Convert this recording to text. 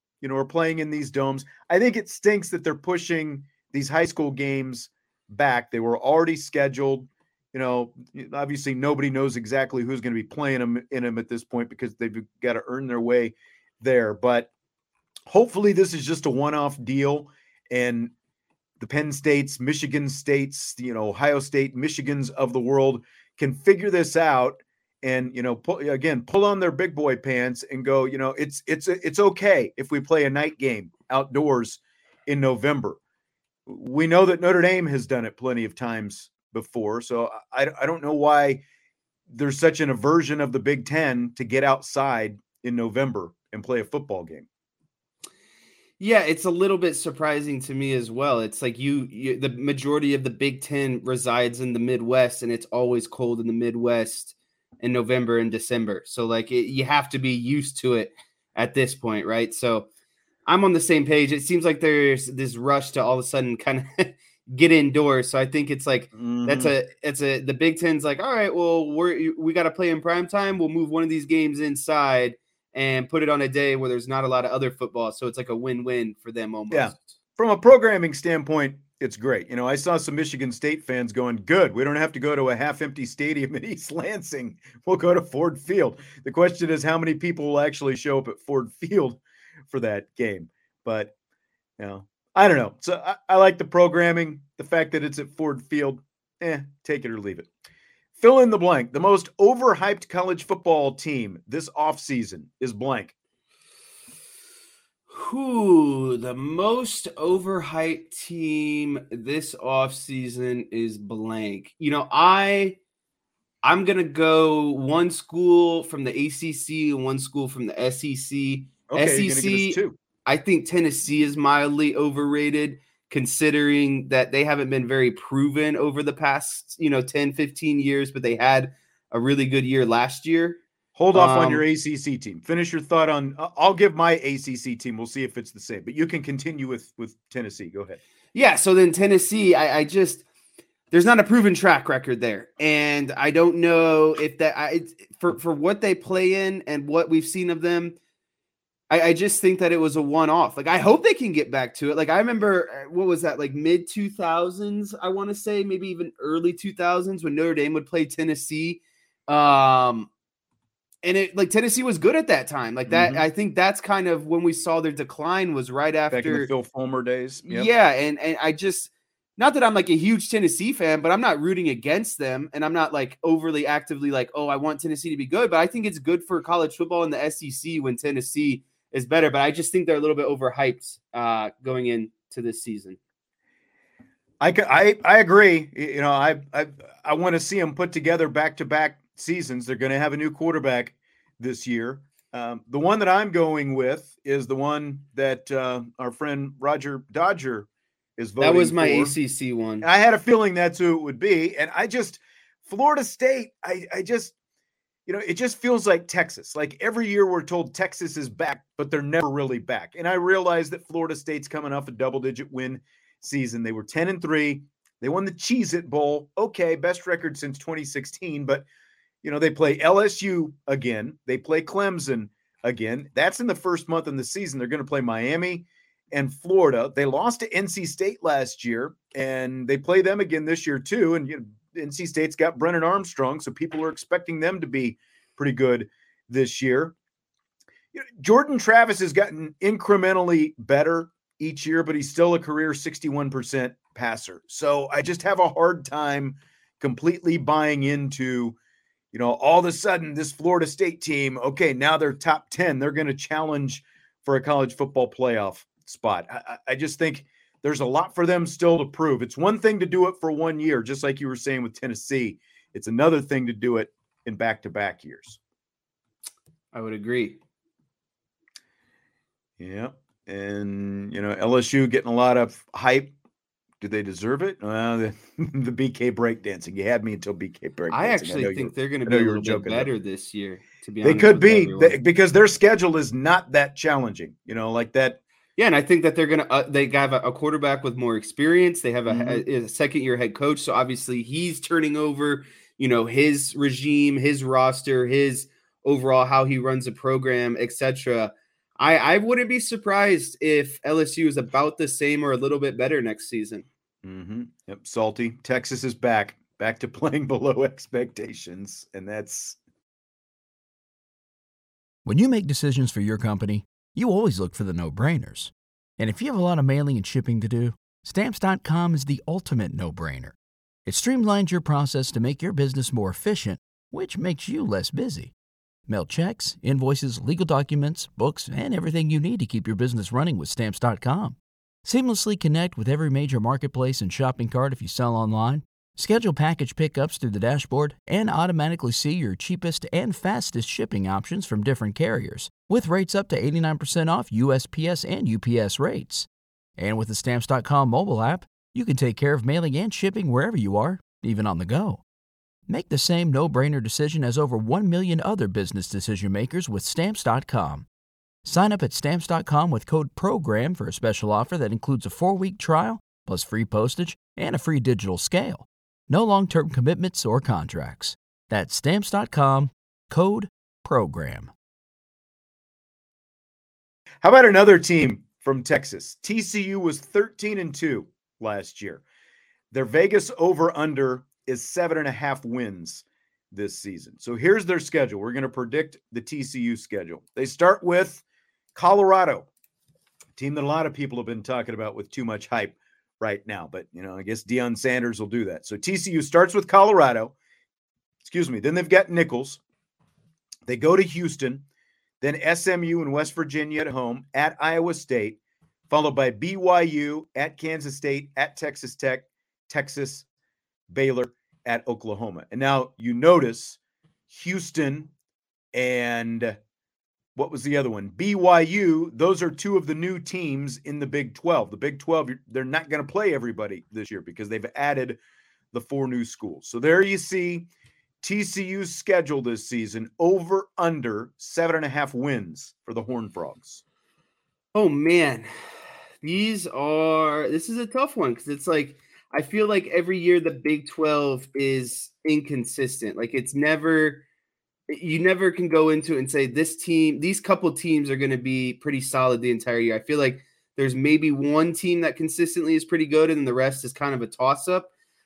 you know are playing in these domes. I think it stinks that they're pushing these high school games back. They were already scheduled you know obviously nobody knows exactly who's going to be playing them in them at this point because they've got to earn their way there. But hopefully this is just a one-off deal and the Penn States, Michigan States, you know, Ohio State, Michigans of the world can figure this out and you know pull, again pull on their big boy pants and go you know it's it's it's okay if we play a night game outdoors in November. We know that Notre Dame has done it plenty of times before, so I I don't know why there's such an aversion of the Big 10 to get outside in November and play a football game. Yeah, it's a little bit surprising to me as well. It's like you, you, the majority of the Big Ten resides in the Midwest, and it's always cold in the Midwest in November and December. So like it, you have to be used to it at this point, right? So I'm on the same page. It seems like there's this rush to all of a sudden kind of get indoors. So I think it's like mm-hmm. that's a it's a the Big Ten's like, all right, well we're we got to play in prime time. We'll move one of these games inside and put it on a day where there's not a lot of other football. So it's like a win win for them almost. Yeah. From a programming standpoint, it's great. You know, I saw some Michigan State fans going, good. We don't have to go to a half empty stadium in East Lansing. We'll go to Ford Field. The question is how many people will actually show up at Ford Field for that game. But, you know, I don't know. So I, I like the programming, the fact that it's at Ford Field. Eh, take it or leave it. Fill in the blank. The most overhyped college football team this offseason is blank. Who the most overhyped team this offseason is blank. You know, I I'm gonna go one school from the ACC and one school from the SEC. Okay, SEC, I think Tennessee is mildly overrated considering that they haven't been very proven over the past, you know, 10, 15 years, but they had a really good year last year. Hold off um, on your ACC team. Finish your thought on. I'll give my ACC team. We'll see if it's the same. But you can continue with with Tennessee. Go ahead. Yeah. So then Tennessee, I, I just there's not a proven track record there, and I don't know if that I for for what they play in and what we've seen of them. I, I just think that it was a one off. Like I hope they can get back to it. Like I remember uh, what was that like mid two thousands? I want to say maybe even early two thousands when Notre Dame would play Tennessee. Um, and it like Tennessee was good at that time. Like that, mm-hmm. I think that's kind of when we saw their decline was right after Back in the Phil Fulmer days. Yep. Yeah, and and I just not that I'm like a huge Tennessee fan, but I'm not rooting against them, and I'm not like overly actively like, oh, I want Tennessee to be good. But I think it's good for college football in the SEC when Tennessee is better. But I just think they're a little bit overhyped uh, going into this season. I, I I agree. You know, I I I want to see them put together back to back seasons. They're going to have a new quarterback this year. Um, the one that I'm going with is the one that uh, our friend Roger Dodger is voting. That was my for. ACC one. I had a feeling that's who it would be, and I just Florida State. I I just you know it just feels like Texas. Like every year we're told Texas is back, but they're never really back. And I realize that Florida State's coming off a double digit win season. They were ten and three. They won the Cheez It Bowl. Okay, best record since 2016, but you know, they play LSU again. They play Clemson again. That's in the first month in the season. They're going to play Miami and Florida. They lost to NC State last year, and they play them again this year too. And you know, NC State's got Brennan Armstrong, so people are expecting them to be pretty good this year. Jordan Travis has gotten incrementally better each year, but he's still a career 61% passer. So I just have a hard time completely buying into you know, all of a sudden this Florida State team, okay, now they're top 10. They're going to challenge for a college football playoff spot. I, I, just think there's a lot for them still to prove. It's one thing to do it for one year, just like you were saying with Tennessee. It's another thing to do it in back to back years. I would agree. Yeah. And, you know, LSU getting a lot of hype do they deserve it? Well, the, the BK breakdancing. You had me until BK breakdancing. I actually I think they're going to be a little bit better this year. To be honest. they could be they, because their schedule is not that challenging. You know, like that. Yeah, and I think that they're going to uh, they have a, a, quarterback with more experience. They have a, mm-hmm. a, a second year head coach, so obviously he's turning over. You know his regime, his roster, his overall how he runs a program, etc. I, I wouldn't be surprised if LSU is about the same or a little bit better next season. Mm-hmm. Yep, salty. Texas is back, back to playing below expectations, and that's. When you make decisions for your company, you always look for the no-brainers, and if you have a lot of mailing and shipping to do, Stamps.com is the ultimate no-brainer. It streamlines your process to make your business more efficient, which makes you less busy. Mail checks, invoices, legal documents, books, and everything you need to keep your business running with Stamps.com. Seamlessly connect with every major marketplace and shopping cart if you sell online. Schedule package pickups through the dashboard and automatically see your cheapest and fastest shipping options from different carriers, with rates up to 89% off USPS and UPS rates. And with the Stamps.com mobile app, you can take care of mailing and shipping wherever you are, even on the go. Make the same no brainer decision as over 1 million other business decision makers with Stamps.com. Sign up at Stamps.com with code PROGRAM for a special offer that includes a four week trial, plus free postage and a free digital scale. No long term commitments or contracts. That's Stamps.com, code PROGRAM. How about another team from Texas? TCU was 13 and 2 last year. Their Vegas over under is seven and a half wins this season. So here's their schedule. We're going to predict the TCU schedule. They start with Colorado, team that a lot of people have been talking about with too much hype right now. But, you know, I guess Deion Sanders will do that. So TCU starts with Colorado. Excuse me. Then they've got Nicholls. They go to Houston, then SMU and West Virginia at home, at Iowa State, followed by BYU, at Kansas State, at Texas Tech, Texas, Baylor, at Oklahoma. And now you notice Houston and what was the other one? BYU. Those are two of the new teams in the Big 12. The Big 12, they're not going to play everybody this year because they've added the four new schools. So there you see TCU's schedule this season over under seven and a half wins for the Horn Frogs. Oh man, these are this is a tough one because it's like I feel like every year the Big 12 is inconsistent. Like it's never you never can go into it and say this team, these couple teams are going to be pretty solid the entire year. I feel like there's maybe one team that consistently is pretty good, and the rest is kind of a toss up.